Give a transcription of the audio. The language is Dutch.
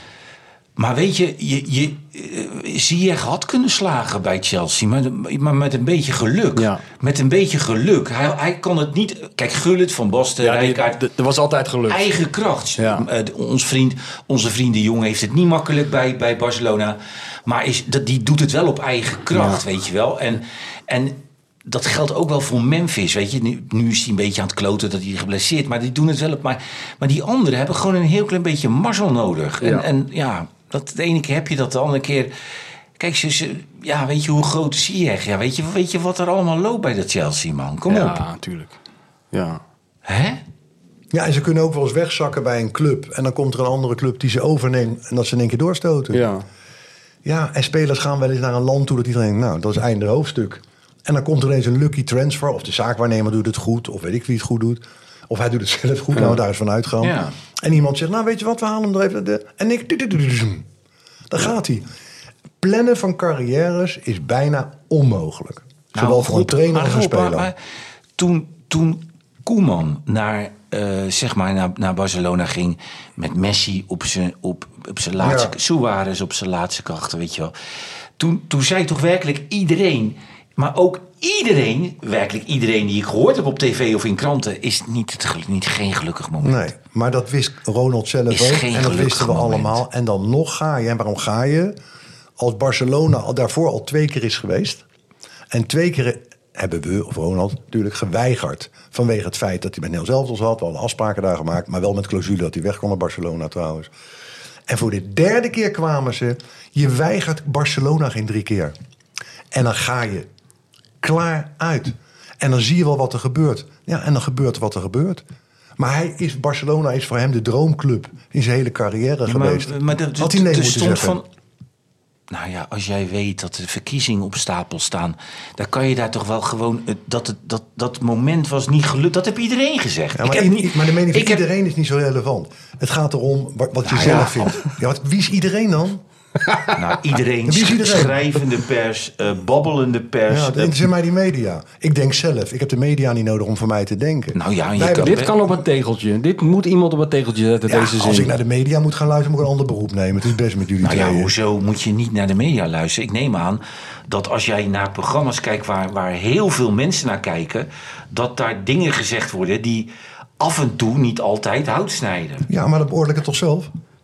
maar weet je, je, je eh, Ziyech had kunnen slagen bij Chelsea. Maar, maar met een beetje geluk. Ja. Met een beetje geluk. Hij, hij kan het niet... Kijk, Gullit, Van Basten, Rijkaard... er was altijd geluk. Eigen kracht. Ja. Eh, ons vriend, onze vriend de Jong heeft het niet makkelijk bij, bij Barcelona. Maar is, dat, die doet het wel op eigen kracht, weet je wel. En, en dat geldt ook wel voor Memphis, weet je. Nu, nu is hij een beetje aan het kloten dat hij geblesseerd Maar die doen het wel op... Maar, maar die anderen hebben gewoon een heel klein beetje mazzel nodig. En Ja. ja, en, ja dat, de ene keer heb je dat, de andere keer... Kijk, ze, ze- ja, weet je hoe groot is Ziyech? Ja, weet je, weet je wat er allemaal loopt bij dat Chelsea, man? Kom op. Ja, natuurlijk. Ja. Hè? Ja, en ze kunnen ook wel eens wegzakken bij een club. En dan komt er een andere club die ze overneemt. En dat ze in één keer doorstoten. Ja. Ja, en spelers gaan wel eens naar een land toe dat iedereen denkt, nou, dat is einde hoofdstuk. En dan komt er ineens een lucky transfer. Of de zaakwaarnemer doet het goed, of weet ik wie het goed doet. Of hij doet het zelf goed, nou daar is van uitgaan. Ja. En iemand zegt, nou weet je wat, we halen hem er even. De, en ik, daar gaat hij. Plannen van carrières is bijna onmogelijk. Zowel Nou, voor een goed, trainer maar als een goed, maar- speler. maar toen, toen Koeman naar, eh, zeg maar naar, naar Barcelona ging met Messi op zijn op, op zijn laatste... Ja. Suarez op zijn laatste krachten, weet je wel. Toen, toen zei toch werkelijk iedereen, maar ook iedereen... werkelijk iedereen die ik gehoord heb op tv of in kranten... is niet, het, gel- niet geen gelukkig moment. Nee, maar dat wist Ronald zelf Is ook. geen En dat gelukkig wisten we moment. allemaal. En dan nog ga je. En waarom ga je? Als Barcelona al daarvoor al twee keer is geweest. En twee keer hebben we, of Ronald, natuurlijk geweigerd. Vanwege het feit dat hij met Neil zelf had. We hadden afspraken daar gemaakt. Maar wel met clausule dat hij weg kon naar Barcelona trouwens. En voor de derde keer kwamen ze. Je weigert Barcelona geen drie keer. En dan ga je klaar uit. En dan zie je wel wat er gebeurt. Ja, en dan gebeurt wat er gebeurt. Maar hij is, Barcelona is voor hem de droomclub in zijn hele carrière Ja, geweest. maar dat, Had hij nee er moeten stond zeggen. van. Nou ja, als jij weet dat de verkiezingen op stapel staan, dan kan je daar toch wel gewoon. eh, Dat, het, dat, dat moment was niet gelukt. Dat heb iedereen gezegd. Ja, maar, ik heb i- niet, maar de mening van ik heb- iedereen is niet zo relevant. Het gaat erom wa- wat je zelf vindt. Ja, wat, wie is iedereen dan? nou, iedereen, Wie is iedereen? Schrijvende pers, eh, babbelende pers. Ja, eh, dat interesseert mij die media. Ik denk zelf. Ik heb de media niet nodig om voor mij te denken. nou ja, en je Wij kan, Dit kan op een tegeltje. Dit moet iemand op een tegeltje zetten, Ja, deze zin. als ik naar de media moet gaan luisteren, moet ik een ander beroep nemen. Het is best met jullie Nou ja, tweeën. hoezo moet je niet naar de media luisteren? Ik neem aan dat als jij naar programma's kijkt waar, waar heel veel mensen naar kijken, dat daar dingen gezegd worden die af en toe niet altijd hout snijden. Ja, maar dat beoordeel ik het toch zelf?